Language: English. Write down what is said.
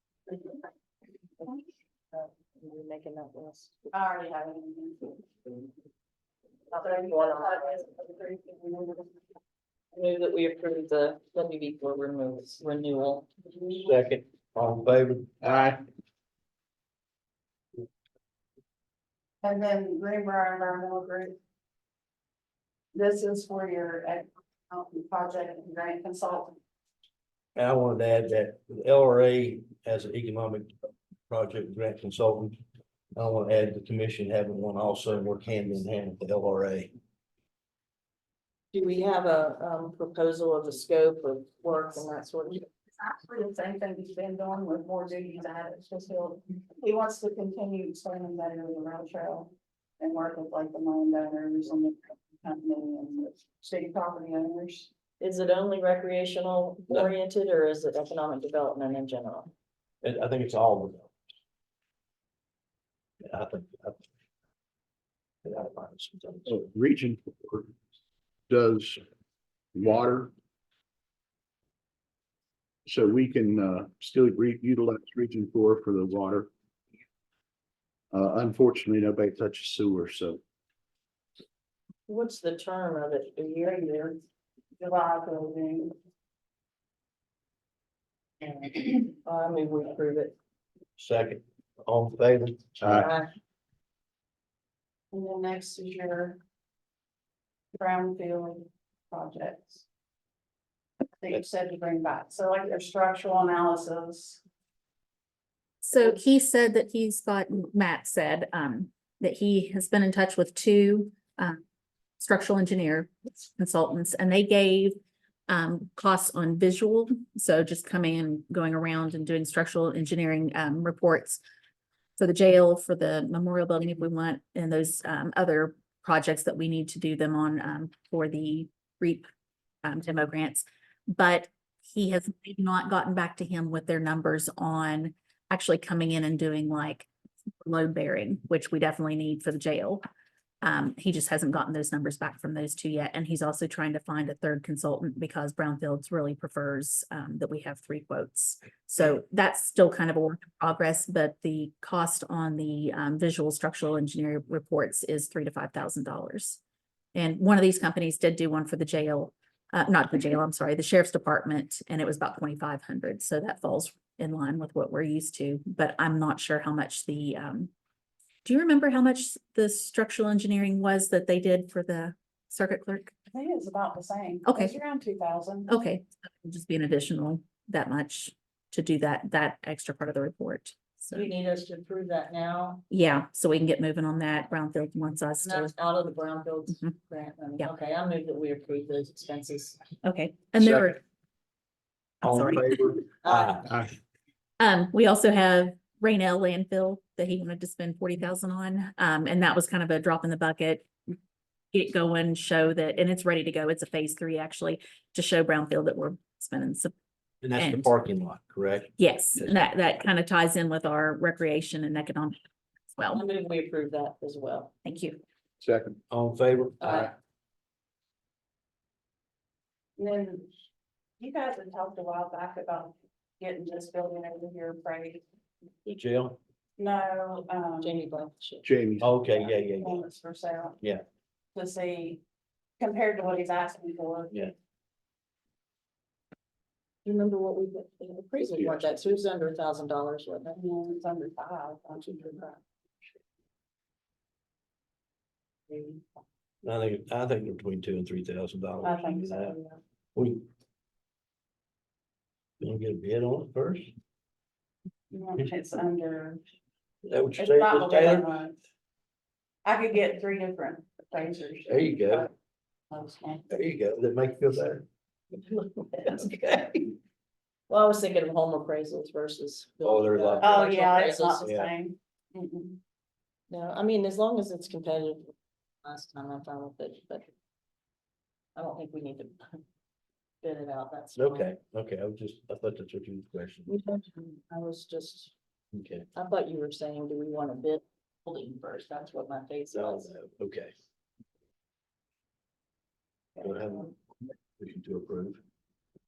You're making that list. I already have it. Not that I want to- I Move that we approve the WB four removes renewal. Second, all in favor? Aye. And then Greenbrier Environmental Group. This is for your, uh, project and grant consultant. And I wanted to add that the LRA as an economic project grant consultant. I want to add the commission having one also and work hand in hand with the LRA. Do we have a um proposal of the scope of work and that sort of? It's actually the same thing he's been doing with more duties added, it's just he'll, he wants to continue expanding that area around trail. And work with like the landowners and the company and the city property owners. Is it only recreational oriented or is it economic development in general? And I think it's all of them. Yeah, I think. I- yeah, I find this sometimes. uh, region four does water. So we can uh still re- utilize region four for the water. Uh, unfortunately, nobody touches sewer, so What's the term of it? A year, year? July building. I mean, we approve it. Second, all in favor? Aye. And then next is your. Brownfield projects. That you said to bring back, so like your structural analysis. So he said that he's got, Matt said, um, that he has been in touch with two, um, structural engineer consultants and they gave, um, costs on visual. So just coming and going around and doing structural engineering, um, reports for the jail, for the memorial building if we want, and those, um, other projects that we need to do them on, um, for the REAP, um, demo grants. But he has not gotten back to him with their numbers on, actually coming in and doing like load bearing, which we definitely need for the jail. Um, he just hasn't gotten those numbers back from those two yet, and he's also trying to find a third consultant because Brownfields really prefers um that we have three quotes. So that's still kind of a work in progress, but the cost on the um visual structural engineering reports is three to five thousand dollars. And one of these companies did do one for the jail, uh, not the jail, I'm sorry, the sheriff's department, and it was about twenty-five hundred, so that falls in line with what we're used to, but I'm not sure how much the, um, do you remember how much the structural engineering was that they did for the circuit clerk? I think it's about the same. Okay. Oh, It's around two thousand. Okay, it'll just be an additional that much to do that, that extra part of the report. Do you So, need us to approve that now? yeah, so we can get moving on that. Brownfield wants us And to, that's out of the brownfield Mhm. grant money. Yeah. Okay, I move that we approve those expenses. okay, and there were. I'm All in sorry. favor? Uh, I Um, we also have Rainell landfill that he wanted to spend forty thousand on, um, and that was kind of a drop in the bucket. Get it going, show that, and it's ready to go. It's a phase three actually, to show Brownfield that we're spending some, And that's the And- parking lot, correct? yes, and that, that kind of ties in with our recreation and economic as I well. move we approve that as well. Thank you. second, All in favor? Aye. And then you guys had talked a while back about getting this building over here appraised. Jill, No, um. Jamie Blankenship. Jamie, okay, yeah, yeah, yeah. Homes for sale. Yeah. To see compared to what he's asking for. You remember what we, the appraisal Yeah. was that, so it was under a thousand dollars, wasn't it? And then it's under five, I'm sure you're right. I think, I think they're between two and three thousand dollars. I think so, yeah. We. Gonna get a bid on it first? Is Yeah, It's under, That what you're it's saying, not Miss the Taylor? one month. I could get three different appraisers. Oh, There you go, Okay. there you go, that make you feel better. Okay. Well, I was thinking of home appraisals versus. Oh, they're building, uh, like- Oh, commercial yeah, it's appraisals. not the Yeah. same. Mm-mm. No, I mean, as long as it's competitive, last time I found it, but. I don't think we need to. Bid it out, that's. fine. Okay, okay, I was just, I thought that's what you was questioning, We don't- I was just, okay. I thought you were saying, do we want to bid building first? That's what my face No, was. no, okay, no, I haven't. we can do approve,